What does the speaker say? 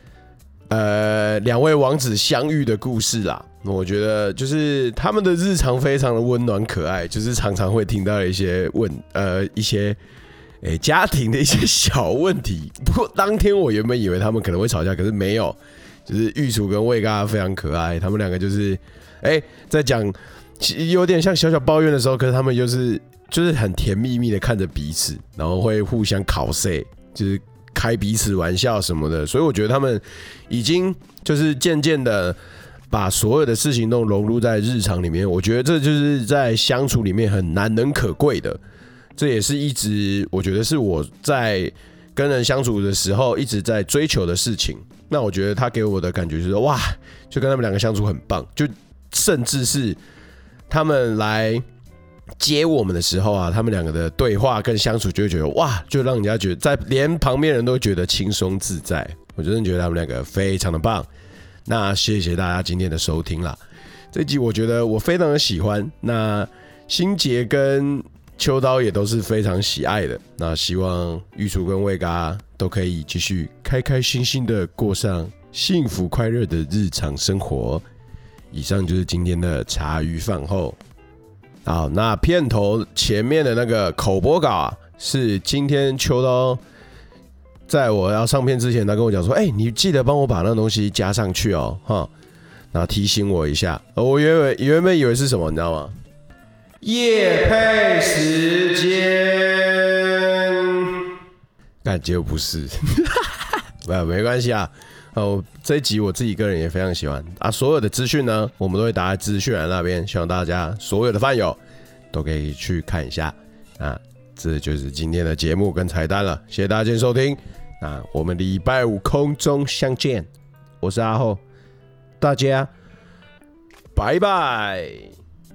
呃两位王子相遇的故事啦。我觉得就是他们的日常非常的温暖可爱，就是常常会听到一些问呃一些诶、家庭的一些小问题。 不过当天我原本以为他们可能会吵架，可是没有，就是玉楚跟魏嘎非常可爱，他们两个就是诶、在讲其实有点像小小抱怨的时候，可是他们就是就是很甜蜜蜜的看着彼此，然后会互相考 C，就是开彼此玩笑什么的。所以我觉得他们已经就是渐渐的。把所有的事情都融入在日常里面，我觉得这就是在相处里面很难能可贵的。这也是一直我觉得是我在跟人相处的时候一直在追求的事情。那我觉得他给我的感觉就是哇，就跟他们两个相处很棒，就甚至是他们来接我们的时候啊，他们两个的对话跟相处就会觉得哇，就让人家觉得在连旁边人都觉得轻松自在。我真的觉得他们两个非常的棒。那谢谢大家今天的收听啦，这集我觉得我非常的喜欢。那新杰跟秋刀也都是非常喜爱的。那希望玉竹跟魏嘎都可以继续开开心心的过上幸福快乐的日常生活。以上就是今天的茶余饭后。好，那片头前面的那个口播稿啊，是今天秋刀在我要上片之前，他跟我讲说：“哎、你记得帮我把那东西加上去哦，哈。”然后提醒我一下。呃我原本原本以为是什么，你知道吗？夜配时间，但结果不是， 没没关系啊。哦，这一集我自己个人也非常喜欢啊。所有的资讯呢，我们都会打在资讯栏那边，希望大家所有的饭友都可以去看一下啊。这就是今天的节目跟彩蛋了，谢谢大家今天收听。那我们礼拜五空中相见，我是阿厚，大家拜拜，